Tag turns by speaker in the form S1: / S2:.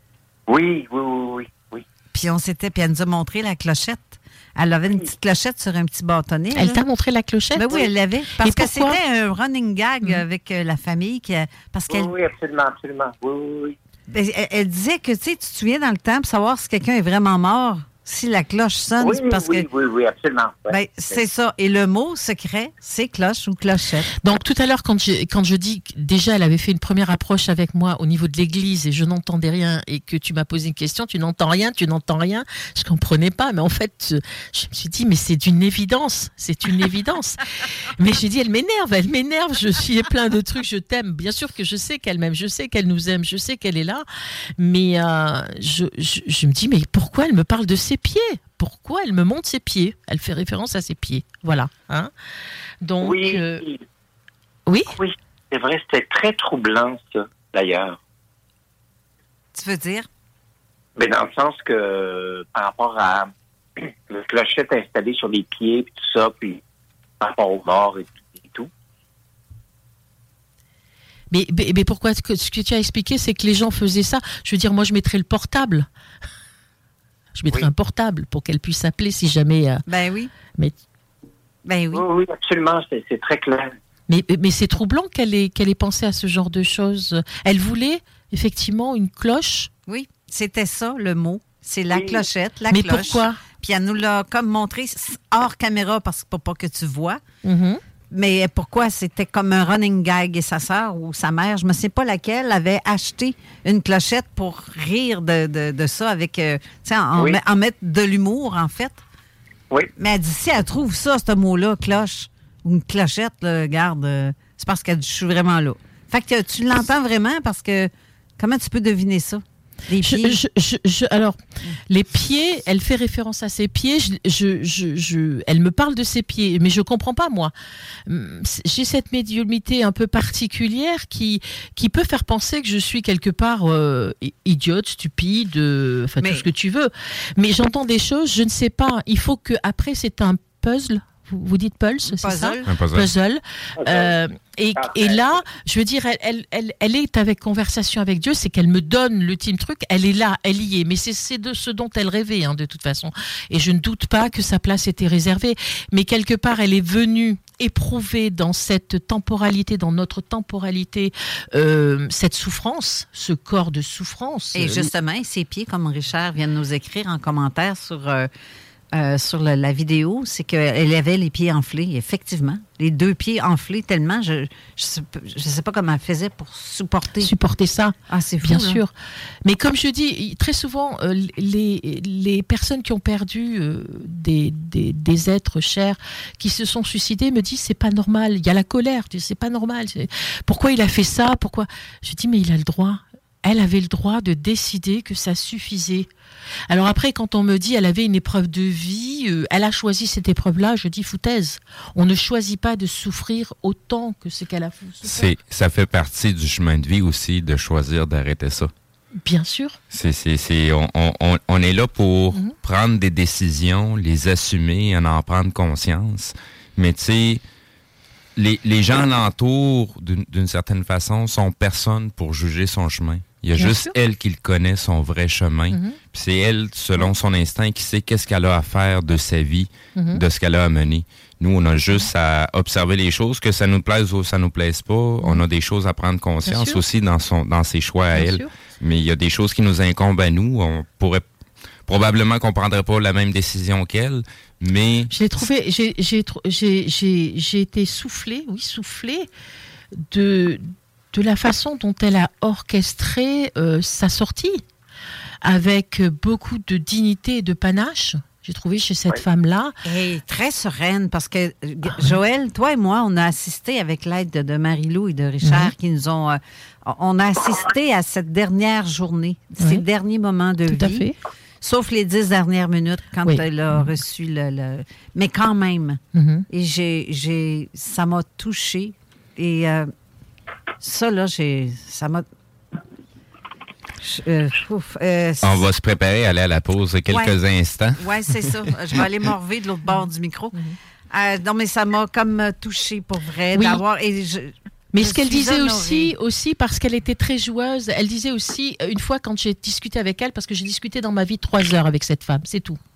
S1: Oui, oui, oui, oui, oui.
S2: Puis on s'était, puis elle nous a montré la clochette. Elle avait une petite clochette sur un petit bâtonnet.
S3: Elle t'a montré la clochette?
S2: Ben oui, elle l'avait. Parce
S3: Et
S2: que c'était un running gag avec euh, la famille. qui- parce
S1: Oui,
S2: qu'elle
S1: oui, absolument, absolument. Oui, oui, oui.
S2: ben, elle, elle disait que, tu sais, tu te souviens dans le temps, pour savoir si quelqu'un est vraiment mort, si la cloche sonne,
S1: Oui,
S2: c'est parce
S1: oui,
S2: que...
S1: oui, oui, absolument. Ouais.
S2: Ben, c'est ça. Et le mot secret, c'est cloche ou clochette.
S3: Donc tout à l'heure, quand je, quand je dis que déjà elle avait fait une première approche avec moi au niveau de l'église et je n'entendais rien et que tu m'as posé une question, tu n'entends rien, tu n'entends rien, je comprenais pas. Mais en fait, je me suis dit, mais c'est une évidence, c'est une évidence. mais j'ai dit, elle m'énerve, elle m'énerve, je suis plein de trucs, je t'aime. Bien sûr que je sais qu'elle m'aime, je sais qu'elle nous aime, je sais qu'elle est là. Mais euh, je, je, je me dis, mais pourquoi elle me parle de ses pieds pourquoi elle me montre ses pieds? Elle fait référence à ses pieds. Voilà. Hein Donc,
S1: oui,
S3: euh,
S1: oui, oui, c'est vrai, c'était très troublant, ça, d'ailleurs.
S2: Tu veux dire?
S1: Mais dans le sens que par rapport à le clochette installé sur les pieds, puis tout ça, puis par rapport aux morts et, tout-.
S3: Mais, mais, mais pourquoi ce que tu as expliqué, c'est que les gens faisaient ça? Je veux dire, moi, je mettrais le portable. Je mettrais un portable pour qu'elle puisse appeler si jamais. euh,
S2: Ben oui.
S3: Mais,
S2: ben oui.
S1: Oui, oui, absolument, c'est très clair.
S3: mais, mais c'est troublant qu'elle ait, qu'elle ait pensé à ce genre de choses. Elle voulait effectivement une cloche.
S2: Oui, c'était ça le mot. C'est la
S3: Oui.
S2: clochette, la
S3: Mais
S2: cloche.
S3: pourquoi?
S2: Puis elle nous l'a comme montré hors caméra parce que pour pas que tu vois.
S3: Mhm.
S2: Mais pourquoi? C'était comme un running gag et sa sœur ou sa mère, je ne sais pas laquelle, avait acheté une clochette pour rire de, de- de ça avec, euh, tu sais, en,
S1: Oui.
S2: en mettre de l'humour en fait.
S1: Oui.
S2: Mais elle dit si elle trouve ça, ce mot-là, cloche ou une clochette, là, garde, euh, c'est parce que je suis vraiment là. Fait que tu l'entends vraiment parce que comment tu peux deviner ça? Les pieds.
S3: je- je- je- alors, les pieds, elle fait référence à ses pieds. Je, je- je- je- elle me parle de ses pieds, mais je comprends pas moi. J'ai cette médiumnité un peu particulière qui qui peut faire penser que je suis quelque part euh, idiote, stupide, euh, enfin
S2: Mais-
S3: tout ce que tu veux. Mais j'entends des choses, je ne sais pas. Il faut que après c'est un puzzle. Vous, vous dites pulse, c'est ça
S4: Un puzzle.
S3: Euh, et, et là, je veux dire, elle, elle, elle, elle est avec conversation avec Dieu, c'est qu'elle me donne l'ultime truc, elle est là, elle y est. Mais c'est c'est de ce dont elle rêvait, hein, de toute façon. Et je ne doute pas que sa place était réservée. Mais quelque part, elle est venue éprouver dans cette temporalité, dans notre temporalité, euh, cette souffrance, ce corps de souffrance.
S2: Et justement, ses pieds, comme Richard vient de nous écrire en commentaire sur, euh, euh, sur le- la vidéo, c'est qu'elle avait les pieds enflés, effectivement. Les deux pieds enflés tellement, je ne sais, pas- je sais pas comment elle faisait pour supporter.
S3: supporter ça.
S2: Ah, c'est
S3: Bien
S2: là.
S3: sûr. Mais comme je dis, très souvent, euh, les, les personnes qui ont perdu euh, des, des, des êtres chers, qui se sont suicidés, me disent c'est pas normal. Il y a la colère. C'est pas normal. Pourquoi il a fait ça? Pourquoi? Je dis mais il a le droit. Elle avait le droit de décider que ça suffisait. Alors après, quand on me dit elle avait une épreuve de vie, euh, elle a choisi cette épreuve-là, je dis foutaise. On ne choisit pas de souffrir autant que ce qu'elle a souffert.
S4: C'est, ça fait partie du chemin de vie aussi de choisir d'arrêter ça.
S3: Bien sûr.
S4: C'est, c'est, c'est, on, on- on, est là pour
S3: Mhm.
S4: prendre des décisions, les assumer, en en prendre conscience. Mais tu sais, les, les gens alentour, d'une, d'une certaine façon, sont personne pour juger son chemin. Il y a
S3: Bien
S4: juste
S3: sûr.
S4: elle qui le connaît, son vrai chemin.
S3: Mhm.
S4: Puis c'est elle, selon son instinct, qui sait qu'est-ce qu'elle a à faire de sa vie,
S3: Mhm.
S4: de ce qu'elle a à mener. Nous, on a juste à observer les choses, que ça nous plaise ou ça nous plaise pas. On a des choses à prendre conscience aussi dans son, dans ses choix à
S3: Bien
S4: elle.
S3: sûr.
S4: Mais il y a des choses qui nous incombent à nous. On pourrait probablement qu'on prendrait pas la même décision qu'elle, mais
S3: J'ai trouvé, j'ai, j'ai, trou- j'ai, j'ai, j'ai été soufflée, oui, soufflée de, de la façon dont elle a orchestré euh, sa sortie, avec beaucoup de dignité et de panache. J'ai trouvé chez cette femme-là.
S2: Et très sereine parce que Joël, toi et moi, on a assisté avec l'aide de, de Marie-Lou et de Richard qui nous ont. euh, on a assisté à cette dernière journée, ces derniers moments de
S3: Tout à
S2: vie.
S3: fait.
S2: Sauf les dix dernières minutes quand
S3: Oui.
S2: elle a reçu le, le- Mais quand même.
S3: Mhm.
S2: Et j'ai, j'ai, ça m'a touchée. Et euh, ça, là, j'ai, ça m'a. Euh, ouf, euh,
S4: On va se préparer à aller à la pause quelques
S2: Ouais.
S4: instants.
S2: Oui, c'est ça. Je vais aller m'enlever de l'autre bord du micro. Euh, non, mais ça m'a comme euh, touché pour vrai
S3: Oui.
S2: d'avoir.
S3: Mais
S2: je
S3: ce qu'elle disait
S2: honorée.
S3: aussi, aussi parce qu'elle était très joueuse, elle disait aussi, une fois quand j'ai discuté avec elle, parce que j'ai discuté dans ma vie trois heures avec cette femme, c'est tout.